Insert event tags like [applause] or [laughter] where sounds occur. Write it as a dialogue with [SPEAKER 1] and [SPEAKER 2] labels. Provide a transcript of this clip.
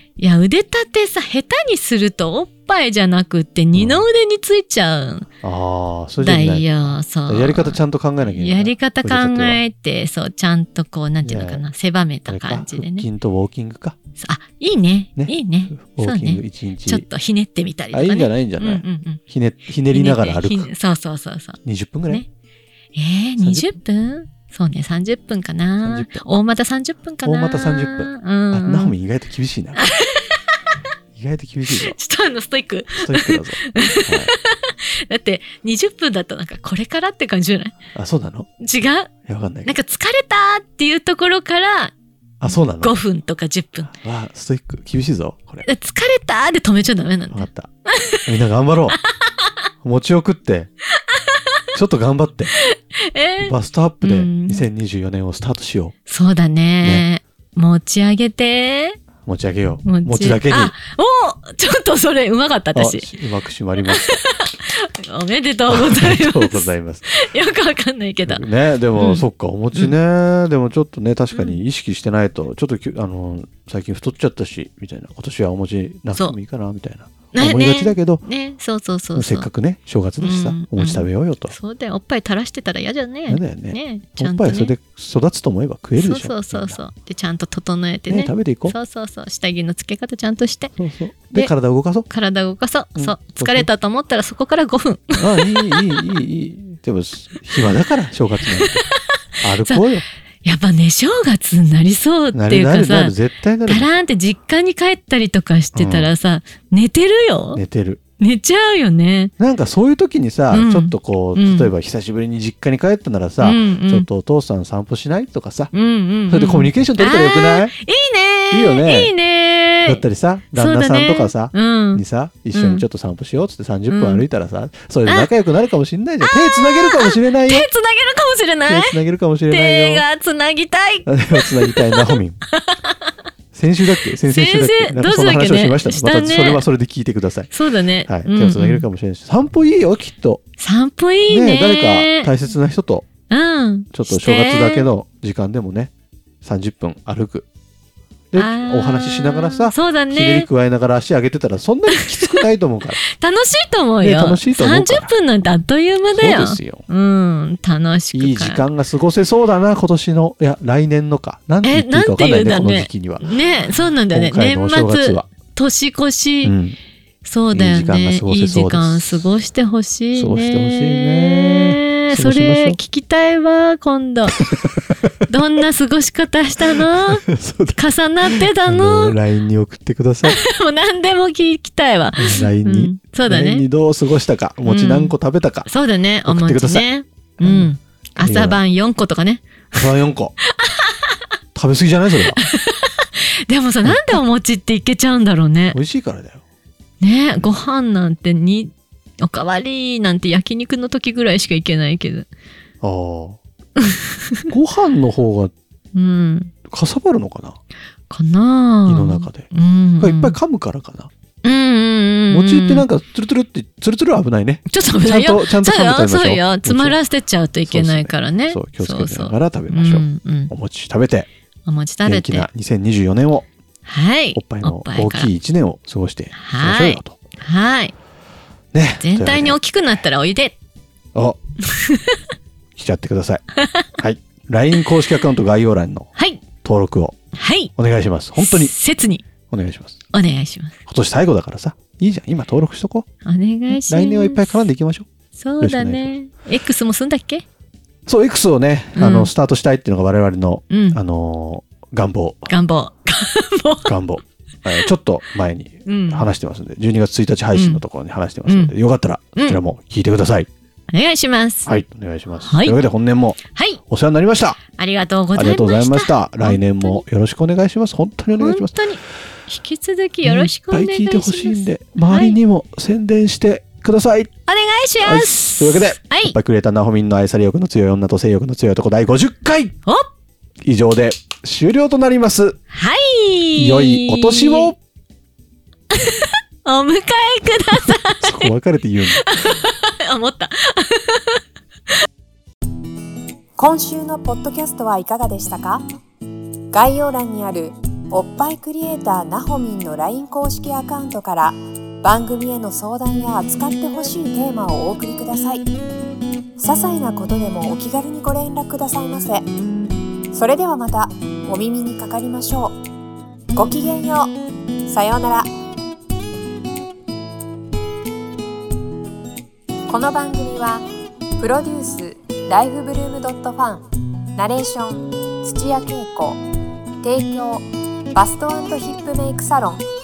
[SPEAKER 1] いや、腕立てさ、下手にするとおっぱいじゃなくって二の腕についちゃうん
[SPEAKER 2] ああ、それじゃ
[SPEAKER 1] だ
[SPEAKER 2] いけない。
[SPEAKER 1] よ。そう。
[SPEAKER 2] やり方ちゃんと考えなきゃいけない。
[SPEAKER 1] やり方考えて、そう、ちゃんとこう、なんていうのかな、狭め
[SPEAKER 2] あ
[SPEAKER 1] た
[SPEAKER 2] れか
[SPEAKER 1] 感じで
[SPEAKER 2] 腹
[SPEAKER 1] ね。
[SPEAKER 2] 筋とウォーキングか。
[SPEAKER 1] そうあ、いいね。
[SPEAKER 2] ね
[SPEAKER 1] いいね。
[SPEAKER 2] ウォ
[SPEAKER 1] そう
[SPEAKER 2] ーキング
[SPEAKER 1] ね。
[SPEAKER 2] 一日。
[SPEAKER 1] ちょっとひねってみたりと
[SPEAKER 2] あ、
[SPEAKER 1] か
[SPEAKER 2] い
[SPEAKER 1] ね。
[SPEAKER 2] いんじゃないいいんじゃ
[SPEAKER 1] うんう
[SPEAKER 2] ない、
[SPEAKER 1] んうん。
[SPEAKER 2] ひねひねりながら歩
[SPEAKER 1] ひ
[SPEAKER 2] く
[SPEAKER 1] ねって。ひねそうそうそうそう。
[SPEAKER 2] 20分ぐらい、
[SPEAKER 1] ねえー、20分そうね、30分かな
[SPEAKER 2] 30分。
[SPEAKER 1] 大股30分かな。
[SPEAKER 2] 大股30分。
[SPEAKER 1] うん、
[SPEAKER 2] あ、
[SPEAKER 1] うん。
[SPEAKER 2] ナホミン意外と厳しいな。意外と厳しいぞ。
[SPEAKER 1] [laughs] ちょっとあのストイック。
[SPEAKER 2] ストイックだぞ。はい、
[SPEAKER 1] だって20分だとなんかこれからって感じじゃない
[SPEAKER 2] あ、そうなの
[SPEAKER 1] 違う
[SPEAKER 2] いや、わかんないけど。
[SPEAKER 1] なんか疲れたっていうところから
[SPEAKER 2] あ、そうなの
[SPEAKER 1] 5分とか10分。
[SPEAKER 2] わ、ストイック。厳しいぞ、これ。
[SPEAKER 1] だから疲れたで止めちゃダメなん
[SPEAKER 2] わ
[SPEAKER 1] だ
[SPEAKER 2] か
[SPEAKER 1] よ
[SPEAKER 2] っ。た。みんな頑張ろう。餅を食って。ちょっと頑張って。
[SPEAKER 1] えー
[SPEAKER 2] バストアップで
[SPEAKER 1] うん
[SPEAKER 2] 2024年をスタートしよ
[SPEAKER 1] そうだね持ち上げて。
[SPEAKER 2] う。持ち上げよう。
[SPEAKER 1] 持ち
[SPEAKER 2] 餅だけに。
[SPEAKER 1] あ、おーちょっとそれうまかった私。
[SPEAKER 2] あうまく締まりました。
[SPEAKER 1] おめでとうござ
[SPEAKER 2] あ
[SPEAKER 1] い
[SPEAKER 2] りがとう
[SPEAKER 1] ま
[SPEAKER 2] ご
[SPEAKER 1] す。
[SPEAKER 2] ざいます。
[SPEAKER 1] [laughs] よくわかんないけど。
[SPEAKER 2] ね、でも、
[SPEAKER 1] うん
[SPEAKER 2] そっか、お餅ね。でもちょっとね、確かに意識してないと、ちょっときゅ、あの、最近太っちゃったし、みたいな。今年はお餅なくてもいいかな、みたいな。
[SPEAKER 1] ね
[SPEAKER 2] 思いがちだけど、
[SPEAKER 1] ね、そうそうそうそう。
[SPEAKER 2] せっかくね、正月だしさ、
[SPEAKER 1] うん
[SPEAKER 2] お餅食べようよと。
[SPEAKER 1] そうだよ。おっぱい垂らしてたら嫌じゃ
[SPEAKER 2] 嫌
[SPEAKER 1] ね
[SPEAKER 2] だよね。
[SPEAKER 1] ねち
[SPEAKER 2] お
[SPEAKER 1] ゃ
[SPEAKER 2] っ
[SPEAKER 1] んと、
[SPEAKER 2] ぱ
[SPEAKER 1] ね。
[SPEAKER 2] いそれで育つと思えば食えるでしょ。
[SPEAKER 1] そうそうそうそうう。で、ちゃんと整えてね。
[SPEAKER 2] ね、食べていこう。
[SPEAKER 1] そうそうそう。下着の付け方ちゃんとして。
[SPEAKER 2] そうそう。で、
[SPEAKER 1] で
[SPEAKER 2] 体を動
[SPEAKER 1] [laughs]
[SPEAKER 2] かそう。
[SPEAKER 1] 体を動かそう。
[SPEAKER 2] うん
[SPEAKER 1] そう。疲れたと思ったらそこから5分。 [laughs]
[SPEAKER 2] ああ、いい、いい、いい、いい。でも、暇だから、正月なん
[SPEAKER 1] [laughs]
[SPEAKER 2] て。歩こうよ。
[SPEAKER 1] やっぱね、正月になりそうって
[SPEAKER 2] な
[SPEAKER 1] いう
[SPEAKER 2] るな
[SPEAKER 1] か
[SPEAKER 2] るな
[SPEAKER 1] さ
[SPEAKER 2] る、、絶対なる
[SPEAKER 1] だ。らーんって実家に帰ったりとかしてたらさ、寝てるよ、
[SPEAKER 2] 寝てる。
[SPEAKER 1] 寝ちゃうよね。
[SPEAKER 2] なんかそういう時にさ、
[SPEAKER 1] うん
[SPEAKER 2] ちょっとこ
[SPEAKER 1] う
[SPEAKER 2] う、
[SPEAKER 1] ん
[SPEAKER 2] 例えば久しぶりに実家に帰ったならさ、
[SPEAKER 1] うんうん
[SPEAKER 2] ちょっとお父さん散歩しないとかさ、
[SPEAKER 1] うんうん、うん。
[SPEAKER 2] それでコミュニケーション取れたらよくない
[SPEAKER 1] いいね
[SPEAKER 2] いいよね
[SPEAKER 1] いいね
[SPEAKER 2] だったりさ、旦那さんとかさ、
[SPEAKER 1] そうだねうん
[SPEAKER 2] に。さ、一緒にちょっと散歩しようっつって30分歩いたらさ、それで仲良くなるかもしんないじゃん。手つなげるかもしれない
[SPEAKER 1] [laughs] 手
[SPEAKER 2] よ。
[SPEAKER 1] つなげるかもしれない
[SPEAKER 2] 手つなげるかもしれない
[SPEAKER 1] 手
[SPEAKER 2] よ。
[SPEAKER 1] がつなぎたい
[SPEAKER 2] 手をつなぎたいな、ホミ
[SPEAKER 1] [laughs]
[SPEAKER 2] ン。先週だっけ先々週だっ
[SPEAKER 1] 先
[SPEAKER 2] けな
[SPEAKER 1] 々
[SPEAKER 2] んかそんな話
[SPEAKER 1] ど
[SPEAKER 2] をし
[SPEAKER 1] うした
[SPEAKER 2] ま
[SPEAKER 1] っ
[SPEAKER 2] し
[SPEAKER 1] け
[SPEAKER 2] た。ま
[SPEAKER 1] ねした
[SPEAKER 2] た
[SPEAKER 1] ね
[SPEAKER 2] それはそれで聞いてください。
[SPEAKER 1] そうだね。
[SPEAKER 2] はい。手をつなげるか
[SPEAKER 1] も。
[SPEAKER 2] もしれないし、散歩いいよ、きっと。
[SPEAKER 1] 散歩いいね。
[SPEAKER 2] ね誰か大切な人と、
[SPEAKER 1] うん。
[SPEAKER 2] ちょっと正月だけ
[SPEAKER 1] の。
[SPEAKER 2] の時間でもね、30分歩く。で、お
[SPEAKER 1] あー
[SPEAKER 2] 話ししながらさ、
[SPEAKER 1] そうだ
[SPEAKER 2] ひね
[SPEAKER 1] ね
[SPEAKER 2] り。加えながら足上げてたら、そんなにきつくないと思う
[SPEAKER 1] [laughs]
[SPEAKER 2] から。
[SPEAKER 1] 楽しいと思う
[SPEAKER 2] ね
[SPEAKER 1] よ。
[SPEAKER 2] 楽しいと思うから
[SPEAKER 1] 30分なんてあっという間だよ。
[SPEAKER 2] そうですよ。
[SPEAKER 1] うん、楽しくか
[SPEAKER 2] いい時。間が過ごせそうだな、今年の。いや、来年のか。なんて言っていいか分かんない
[SPEAKER 1] え
[SPEAKER 2] ね、
[SPEAKER 1] な
[SPEAKER 2] こ
[SPEAKER 1] んて言うんだね
[SPEAKER 2] の時期には。
[SPEAKER 1] ね、そうなんだよね。
[SPEAKER 2] 今回のお
[SPEAKER 1] 年
[SPEAKER 2] 正月
[SPEAKER 1] 末、
[SPEAKER 2] は。
[SPEAKER 1] 年越し、
[SPEAKER 2] うん
[SPEAKER 1] そうだよ
[SPEAKER 2] い
[SPEAKER 1] ね。い
[SPEAKER 2] い
[SPEAKER 1] い
[SPEAKER 2] 時
[SPEAKER 1] 時
[SPEAKER 2] 間
[SPEAKER 1] 間
[SPEAKER 2] 過
[SPEAKER 1] 過
[SPEAKER 2] ご
[SPEAKER 1] ごしてほしいね。
[SPEAKER 2] そうしてほしいね過
[SPEAKER 1] そ
[SPEAKER 2] ごしましょう
[SPEAKER 1] れ聞きたいわ、今
[SPEAKER 2] [laughs]
[SPEAKER 1] 度。どんな過ごし方したの
[SPEAKER 2] [laughs] そうだ。
[SPEAKER 1] 重なってた
[SPEAKER 2] あ
[SPEAKER 1] の
[SPEAKER 2] の、LINE に送ってください。
[SPEAKER 1] [laughs] もう何でも聞きたいわ。
[SPEAKER 2] LINE
[SPEAKER 1] う
[SPEAKER 2] に
[SPEAKER 1] ん。そうだね
[SPEAKER 2] LINE にどう過ごしたか、お餅何個食べたか、
[SPEAKER 1] そうだね、お
[SPEAKER 2] 送ってくだ
[SPEAKER 1] 餅
[SPEAKER 2] さ
[SPEAKER 1] ね。
[SPEAKER 2] う
[SPEAKER 1] うんん。朝晩4個とかね。
[SPEAKER 2] 3、4個。
[SPEAKER 1] [laughs]
[SPEAKER 2] 食べ過ぎじゃないそれは。
[SPEAKER 1] でもさ、なんでお餅っていけちゃうんだろうね。
[SPEAKER 2] 美味しいからだよ。
[SPEAKER 1] ね、ご飯なんてにおかわりなんて焼肉の時ぐらいしか行けないけど。
[SPEAKER 2] ああ。 [laughs] ご飯の方が
[SPEAKER 1] うん。
[SPEAKER 2] かさばるのかな
[SPEAKER 1] かな
[SPEAKER 2] 胃
[SPEAKER 1] ぁ
[SPEAKER 2] の中で。
[SPEAKER 1] うん、うん。
[SPEAKER 2] いっぱい噛むからかな。
[SPEAKER 1] うんうんうん。
[SPEAKER 2] 餅ってなん
[SPEAKER 1] か、
[SPEAKER 2] か、つるつるって、つるつるは危ないね。
[SPEAKER 1] ちょっと危
[SPEAKER 2] ち
[SPEAKER 1] な
[SPEAKER 2] ゃ
[SPEAKER 1] [laughs] い
[SPEAKER 2] ん
[SPEAKER 1] よ。
[SPEAKER 2] と、ちゃんと噛
[SPEAKER 1] そう
[SPEAKER 2] んで食べま
[SPEAKER 1] よ、
[SPEAKER 2] しょう。
[SPEAKER 1] そうよ。つま
[SPEAKER 2] い
[SPEAKER 1] らせちゃうといけないからね。
[SPEAKER 2] そう、気をつけてなが
[SPEAKER 1] ら
[SPEAKER 2] ら食べましょう。
[SPEAKER 1] んうん
[SPEAKER 2] お。餅食べて、
[SPEAKER 1] お餅食べ
[SPEAKER 2] 元気
[SPEAKER 1] て
[SPEAKER 2] な。2024年を、
[SPEAKER 1] はい。
[SPEAKER 2] おっぱいの
[SPEAKER 1] い
[SPEAKER 2] 大
[SPEAKER 1] から
[SPEAKER 2] きい1年を過ごしていきましょうよと。
[SPEAKER 1] はい。
[SPEAKER 2] ね。
[SPEAKER 1] 全体
[SPEAKER 2] とい
[SPEAKER 1] に
[SPEAKER 2] うわ
[SPEAKER 1] 大きくなったらおい
[SPEAKER 2] け
[SPEAKER 1] で。
[SPEAKER 2] でお
[SPEAKER 1] [laughs]
[SPEAKER 2] 来ちゃってください。はい。LINE 公式アカウント概要欄の
[SPEAKER 1] はい。
[SPEAKER 2] 登録を
[SPEAKER 1] はい。
[SPEAKER 2] お願いします。本当に
[SPEAKER 1] 切に
[SPEAKER 2] お願いします。
[SPEAKER 1] お願いします。
[SPEAKER 2] 今年最後だからさ、いいじゃん。今登録しとこう。
[SPEAKER 1] お願いします。
[SPEAKER 2] 来年はいっぱい絡んでいきましょう。
[SPEAKER 1] そうだね。X もすんだっけ
[SPEAKER 2] そう、X をね、
[SPEAKER 1] うん
[SPEAKER 2] あの、スタートしたいっていうのが我々の、
[SPEAKER 1] うん。
[SPEAKER 2] あのー願望、
[SPEAKER 1] [laughs] 願望。
[SPEAKER 2] 願望。えーちょっと前に
[SPEAKER 1] うん。お
[SPEAKER 2] 話してますんで、12月1日配信のところに話してますので、よかったら、そちらも聞いてください。
[SPEAKER 1] 願いします。
[SPEAKER 2] はい、お願いします。
[SPEAKER 1] はい
[SPEAKER 2] というわけで、本年も
[SPEAKER 1] はい。
[SPEAKER 2] お世話になりました。
[SPEAKER 1] ありがとうご
[SPEAKER 2] あ
[SPEAKER 1] ざい
[SPEAKER 2] り
[SPEAKER 1] ました。
[SPEAKER 2] がとうございました。来年もよろしくお願いします。本当にお願
[SPEAKER 1] 本
[SPEAKER 2] いします。
[SPEAKER 1] 当に。引き続きよろしくお願いします。
[SPEAKER 2] いっぱい聞いてほしいんで、周りにも宣伝してください。
[SPEAKER 1] お願いし
[SPEAKER 2] はい、
[SPEAKER 1] ます。
[SPEAKER 2] というわけで、
[SPEAKER 1] は
[SPEAKER 2] おっ
[SPEAKER 1] い
[SPEAKER 2] ぱ。いくれたナホミンの愛され欲の強い女と性欲の強い男第50回
[SPEAKER 1] お
[SPEAKER 2] 以上で終了となります。
[SPEAKER 1] はい。
[SPEAKER 2] 良いお年を [laughs]
[SPEAKER 1] お迎えくださ
[SPEAKER 2] そこ分かれて言うの。
[SPEAKER 1] い。思った。
[SPEAKER 3] 今週のポッドキャストはいかがでしたか概要欄にあるおっぱいクリエイターなほみんの LINE 公式アカウントから番組への相談や扱ってほしいテーマをお送りください些細なことでもお気軽にご連絡くださいませそれではまたお耳にかかりましょうごきげんようさようならこの番組は「プロデュースライフブルームドットファンナレーション土屋恵子提供バストヒップメイクサロン